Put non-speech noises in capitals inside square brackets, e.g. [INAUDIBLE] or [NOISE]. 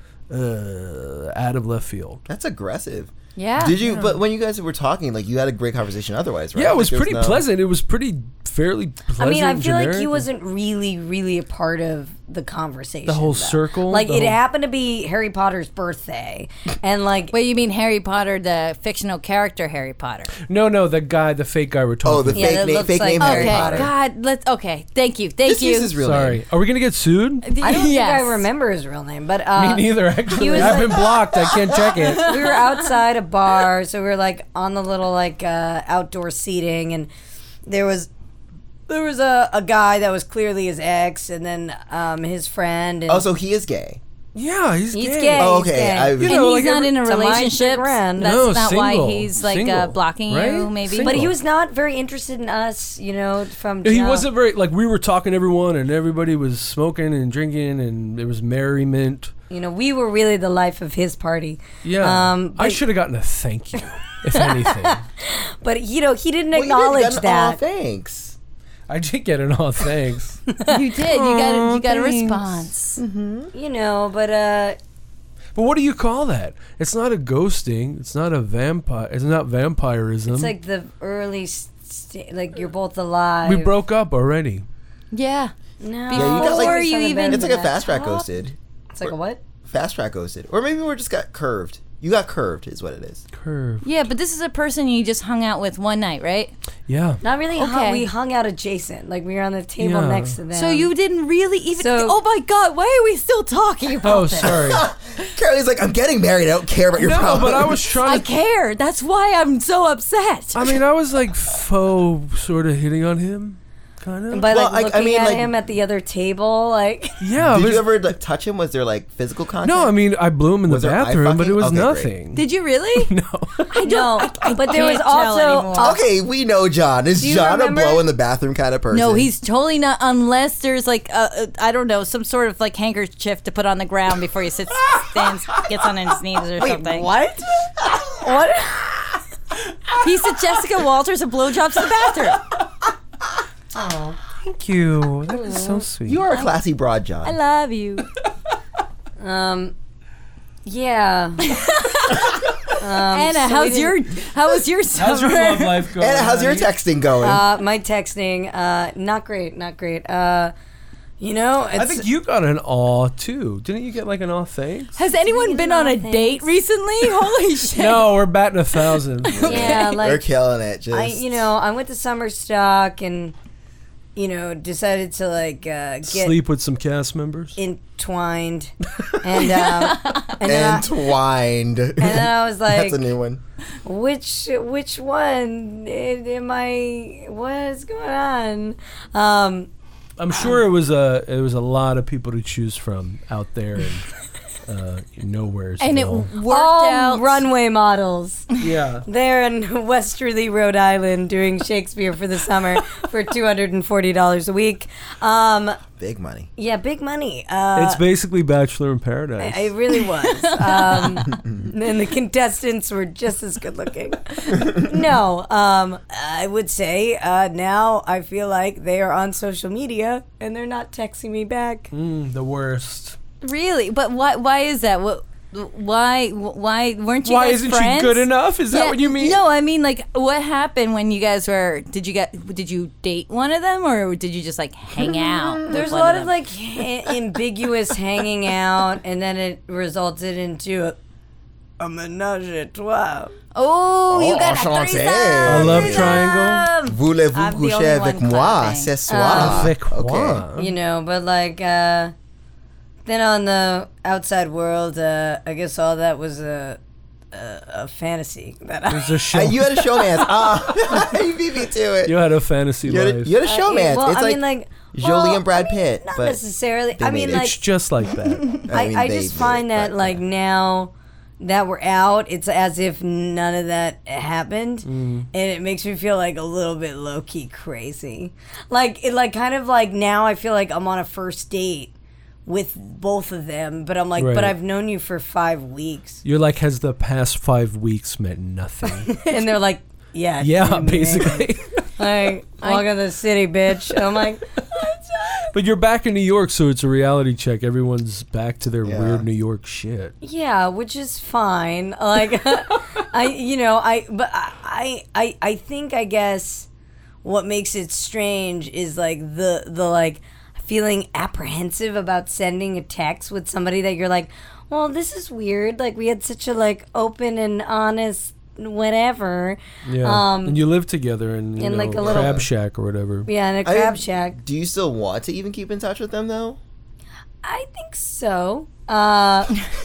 uh, out of left field. that's aggressive. Yeah. Did you? But when you guys were talking, like you had a great conversation. Otherwise, right? Yeah, it Like, was there pretty no- pleasant. It was pretty fairly I pleasant. mean, I feel like generic. he wasn't really, really a part of the conversation. The whole though. circle? Like The it whole- happened to be Harry Potter's birthday, and like Wait, you mean Harry Potter, the fictional character Harry Potter? No, no, the guy, the fake guy we're talking. Oh, the about. Yeah, fake, that name, looks fake like name Harry okay, Potter. God, let's. Okay, thank you, thank Just you. use his real Sorry, name. are we gonna get sued? I don't Yes. think I remember his real name, but uh, Me neither. Actually, was I've like- "Ah." been blocked. I can't [LAUGHS] check it. we were outside a bar, so we were like on the little like uh, outdoor seating, and there was there was a, a guy that was clearly his ex, and then um, his friend. And Also, Oh, he is gay. Yeah, he's, he's gay. gay. Oh, he's okay, gay. I- You And he's know, like not every- in a To my relationship. chagrin. That's No, not single, why he's like uh, single, blocking you. right? Maybe, but he Single. was not very interested in us, you know. From He jump. wasn't very like we were talking to everyone, and everybody was smoking and drinking, and there was merriment. You know, we were really the life of his party. Yeah, Um, I but- should have gotten a thank you, [LAUGHS] if anything. But you know, he didn't Well, you did acknowledge get an aw, that. thanks. I did get an all thanks. you did. You got. A, you got a Aw, thanks. response. You know, but uh, But what do you call that? It's not a ghosting. It's not a vampire. It's not vampirism. it's like the early, st- like you're both alive. we broke up already. Yeah. No, Yeah, you got, like- Before you even- It's like a that fast track top. ghosted. It's like a what? Fast track ghosted. Or maybe we just got curved. You got curved, is what it is. Curve. Yeah, but this is a person you just hung out with one night, right? Yeah. Not really. hung- Okay. we hung out adjacent. Like we were on the table Yeah. next to them. So you didn't really even. So- oh my God! Why are we still talking about Oh, [LAUGHS] this? sorry. Carly's like, I'm getting married. I don't care about your no, problem. but I was I trying to. care. That's why I'm so upset. I mean, I was like faux sort of hitting on him, kind of. By Well, like I- I looking mean, at like- him at the other table, [LAUGHS] like yeah. Did Oh, but- you ever like touch him? Was there like physical contact? no, I mean, I blew him in the Was there eye bathroom, but it fucking? was Okay, great. nothing. Did you really? [LAUGHS] no. [LAUGHS] I know. but there was can't tell also anymore. uh, Okay, we know John. Is you John remember- a blow in the bathroom kind of person? No, he's totally not. Unless there's like I I don't know some sort of like handkerchief to put on the ground before he sits, stands, gets on his knees or something. what? what? He sent Jessica Walters of blowjobs in the bathroom. Thank you. That is so sweet. You are a classy broad, John. I love you. Um. [LAUGHS] Yeah. Anna, how's your how was your summer? life going? [LAUGHS] Anna, how's your texting going? Uh, my texting, uh, not great, not great. Uh, you know, it's, [LAUGHS] I think you got an aw too. Didn't you get like an [LAUGHS] aw thanks? Has anyone been on a date recently? [LAUGHS] Holy shit! No, we're batting [LAUGHS] a thousand. yeah, They're like killing it. Just I, you know, I went to summer stock and you know decided to like uh, get Sleep with some cast members. [LAUGHS] entwined, and uh, and, then I, [LAUGHS] entwined. and then I was like, [LAUGHS] That's a new one. which which one am I? What's going on? Um, I'm sure it was a it was a lot of people to choose from out there and [LAUGHS] uh, nowhere. and it worked all out. runway models. yeah. They're in [LAUGHS] Westerly, Rhode Island, doing Shakespeare for the summer [LAUGHS] for two hundred and forty dollars a week. Um, Big money. yeah, big money. Uh, It's basically Bachelor in Paradise. it really was, um, and the contestants were just as good looking. No, um, I would say uh, now I feel like they are on social media and they're not texting me back. mm, the worst. really, but why? Why is that? What? Why? Why weren't you? Why guys isn't friends? she good enough? Is that what you mean? No, I mean like what happened when you guys were did you get did you date one of them or did you just like hang out? with There's a one lot of them? like ha- [LAUGHS] ambiguous hanging out, and then it resulted into a, a menage a trois. Oh, you Oh, got a enchanté. threesome. I I love threesome. triangle. Voulez-vous I'm the coucher only avec one moi clapping. Uh. ce soir? Avec okay. moi. you know but like uh then on the outside world uh i guess all that was a a, a fantasy that I, It's a show. Uh, you had a showman's. Ah, [LAUGHS] you beat me to [LAUGHS] it. You had a fantasy You had a, life. you had a showman's. Uh, well, it's I like, mean like Jolie well, and Brad I mean, Pitt, not but necessarily they i mean made it. like it's just like that. [LAUGHS] I, mean, I they just did, find that but, like uh, now that we're out, it's as if none of that happened, and it makes me feel like a little bit low key crazy. Like it, like kind of like now I feel like I'm on a first date with both of them, but I'm like, but Right. I've known you for five weeks, You're like, has the past five weeks meant [LAUGHS] nothing? and they're like, yeah, yeah, dude, man. basically. [LAUGHS] like walk in the city, bitch. And I'm like, but you're back in New York, so it's a reality check. Everyone's back to their Yeah. weird New York shit. Yeah, which is fine. Like, [LAUGHS] I, you know, I, but I, I, I think I guess what makes it strange is like the the like I feeling apprehensive about sending a text with somebody that you're like, well, this is weird. Like we had such a like open and honest whatever. Yeah. Um, and you live together in, you in, know, like, a little- crab shack or whatever. Yeah, in a I- crab shack. Do you still want to even keep in touch with them though? I think so. Uh,